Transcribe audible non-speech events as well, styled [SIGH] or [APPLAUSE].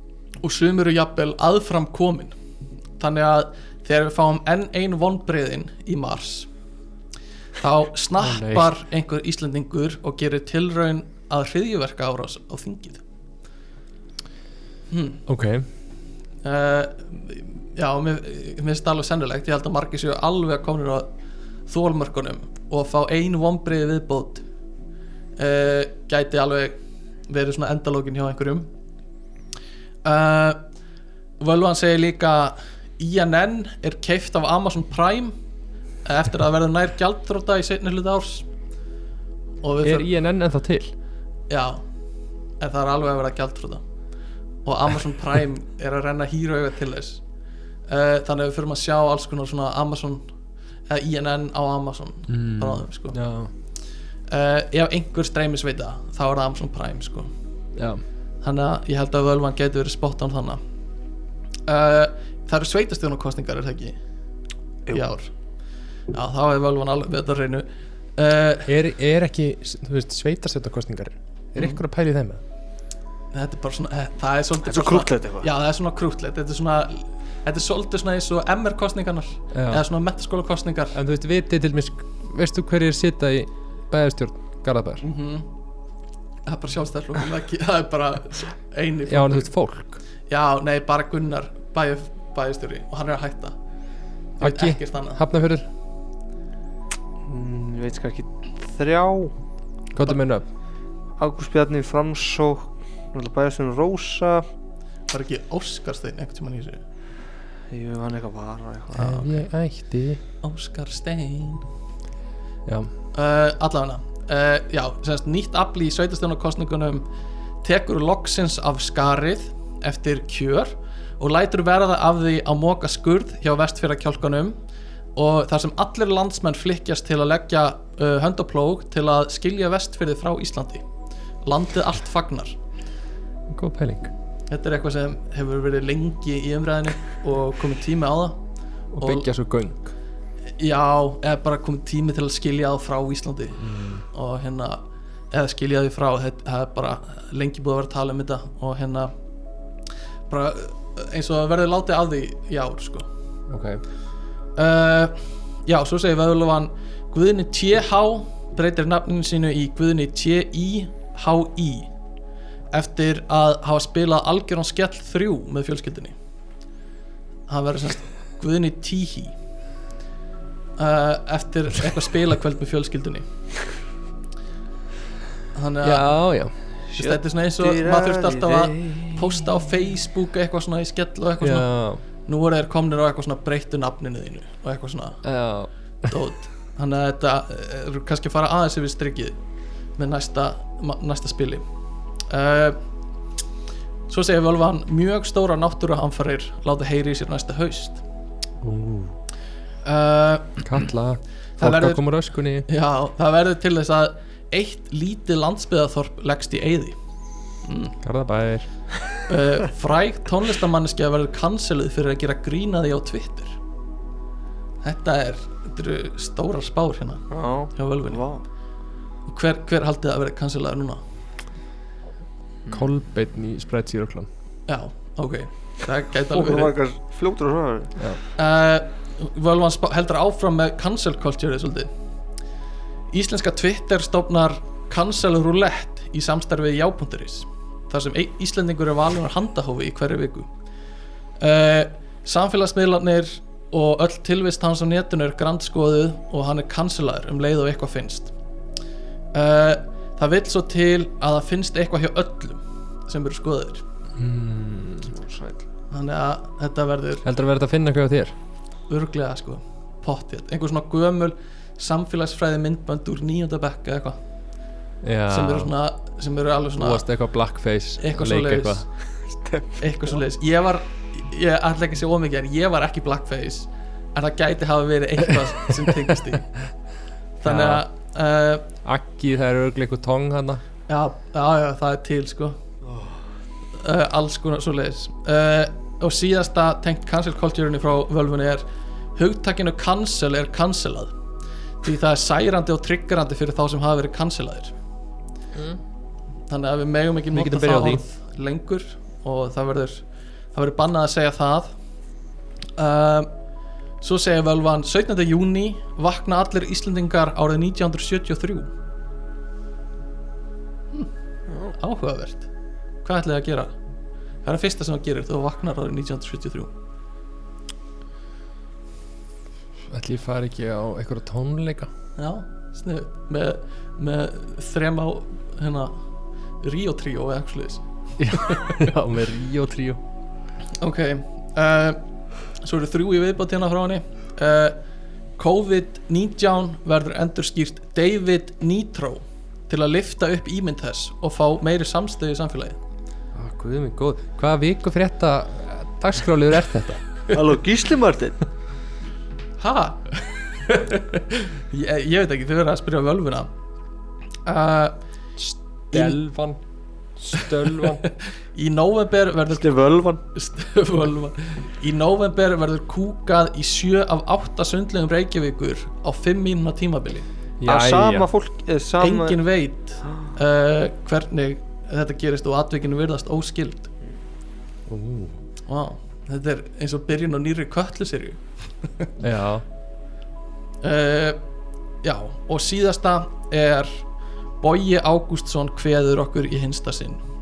og sumur eru jafnvel aðfram komin þannig að þegar við fáum enn ein vonbreiðin í mars þá snappar einhver Íslendingur og gerir tilraun að hriðjuverka árás á þingið ok uh, já, mér mér finnst það alveg sennilegt ég held að margir séu alveg komin á þólmörkunum og að fá ein vombriði viðbót uh, gæti alveg verið svona endalókin hjá einhverjum uh, Völvan segir líka INN er keift af Amazon Prime eftir að verða nær gjaldþróta í seinni hluta árs og við Er INN ennþá til? Já, en það er alveg að vera gjaldtrúta og Amazon Prime er að renna hýra auðvitað til þess uh, þannig að við fyrir að sjá alls konar svona Amazon eh, eða INN á Amazon mm. bráðum sko uh, Já, ef einhver streymisveita þá er það Amazon Prime sko já þannig að ég held að völvan getur verið spot on þannig uh, það eru sveitastjónarkostningar er það ekki? Jú. í ár já þá er völvan alveg við þetta á hreinu uh, Er, er ekki, þú veist, sveitarstjórnarkostningar Er ykkur að pæli þeim? þetta er bara svona eh, það er svolítið þetta bara er svo svona- krútlegt eitthvað Já, það er svona krútlegt Þetta er svona Þetta er svolítið svona eins og MR kostningarnar Já. Eða svona metaskóla kostningar En þú veist, vitið til mér, veistu hverjir sita í bæðarstjórn Garðabæðar? Mhm. Það er bara sjálfstæðarflokkum [LAUGHS] ekki Það er bara eini Já, en þú veist, fólk Já, nei, bara Gunnar bæ, bæjastjóri Og hann er að hætta Ég veit Aggi? Ekkert annað Hafnafjörður, Mm, Ég veit kannski þrjá hvað þú meina? Ágúst Bjarni, Framsókn Bæjarstjórn Rósa Var ekki Óskarstein einhvern tímann í þessu Jú, hann eitthvað var og eitthvað Ah, Ef ég ætti Óskarstein Já, uh, Allafana uh, Já, semst nýtt afli í sveitastjónarkostningunum Tekur loksins af skarið Eftir kjör Og lætur verða af því á móka skurð Hjá vestfyrir kjálkanum Og þar sem allir landsmenn flykkjast til að leggja uh, hönd á plóg Til að skilja vestfyrið frá Íslandi Landið allt fagnar góð pæling Þetta er eitthvað sem hefur verið lengi í umræðinu Og komið tími á það Og Og- byggja svo göng Já, eða bara komið tími til að skilja það frá Íslandi og hérna, eða skilja því frá þetta það er bara lengi búið að vera að tala um þetta og hérna bara uh, eins og það verður látið af því í ár sko Ok, uh, Já, svo segir Vöðlufan Guðni TH breytir nafninu sínu í Guðni TIHI eftir að hafa spilað algjörn skell 3 með fjölskyldinni hann verður semst [LAUGHS] Guðni TIHI uh, eftir eitthvað spilakveld með fjölskyldinni þannig að já, já þú veist, þetta er svona eins og maður þurfti alltaf að posta á Facebook eitthvað svona í skell og eitthvað svona Já, nú voru þeir komnir á eitthvað svona breyttu nafninu þínu og eitthvað svona já dót þannig að þetta eru kannski að fara aðeins yfir strikið með næsta, ma- næsta spili uh, svo segir Völvan mjög stóra náttúruhamfarir láta heyri í sér næsta haust uh, Kalla, fólk Það að verður- koma úr öskunni já, það verður til þess að eitt lítið landsbyðaþorp leggst í eyði Garðabæðir uh, fræg tónlistamanniski verður canceluð fyrir að gera grína því á Twitter þetta er þetta eru stórar spár hérna Já, hjá völvunni vá hver, hver haldið að verða cancelaður núna? Kolbeinn í Spread Zero Clan já, ok það gæti alveg Og hvað verið var eitthvað fljótur og svona uh, Völvan spá- heldur áfram með cancel culture svolítið Íslenska Twitter stofnar cancel roulette í samstarfið jápunduris þar sem einn Íslendingur er valinn á handahófi í hverju viku uh, Samfélagsmiðlarnir og öll tilvist hans á netinu er grandskoðuð og hann er cancelaður um leið og eitthvað finnst uh, Það vill svo til að það finnst eitthvað hjá öllum sem eru skoðuðir Þannig að þetta verður Heldur að verða að finna eitthvað á þér? örglega sko pottið, einhver svona gömul samfélagsfræði myndbönd úr nýjönda bekka eitthvað, Já sem eru svona sem eru alveg svona Búast eitthvað blackface eitthvað leik svo leiðis eitthvað. eitthvað svo leiðis, ég var ég ætla ekki að segja ómikið en ég var ekki blackface en það gæti hafa verið eitthvað sem tengist í [LAUGHS] þannig að uh, Aggi það er örglega eitthvað tong hana já, já, já, það er til sko uh, alls konar svo leiðis uh, og síðasta tengt cancel culture-unni frá völfunni er hugtakinu cancel er cancelað því það er særandi og triggerandi fyrir þá sem hafa verið cancelaðir þannig að við megum ekki Mm. Við nota getum byrjað á það því. orð lengur og það verður það verður bannað að segja það um, svo segja völvan 17. júni vakna allir Íslendingar árið 1973 hm, áhugavert hvað ætlaði að gera? hvað er það fyrsta sem það gerir þegar þú vaknar árið 1973 Ætli ég fari ekki á eitthvað tónleika já, sniðu með, með þrem á hérna, Rio Trio eða eitthvað sliðis [LAUGHS] Já, með Rio Trio Ok uh, Svo eru þrjú í viðbátt hérna frá henni uh, COVID-19 verður endurskýrt David Nitro til að lifta upp ímynd þess og fá meiri samstöðu í samfélagi ah, Guð minn góð Hvaða viku frétta dagskráliður er þetta? [LAUGHS] Halló, Gísli Martin Ha? ég, ég veit ekki, þið verður að spyrja um völvuna uh, Stelvan Stölvan Í november verður [LAUGHS] Gísli Völvan Völva. Í november verður kúkað í sjö af átta sundlegum Reykjavíkur á fimm mínuna tímabili Að sama fólk eh, sama... engin veit uh, hvernig þetta gerist og atvikinu virðast óskild wow. þetta er eins og byrjun á nýri kölluserju [LAUGHS] Já uh, já, og síðasta er Bogi Ágústsson kveður okkur í hinsta sinn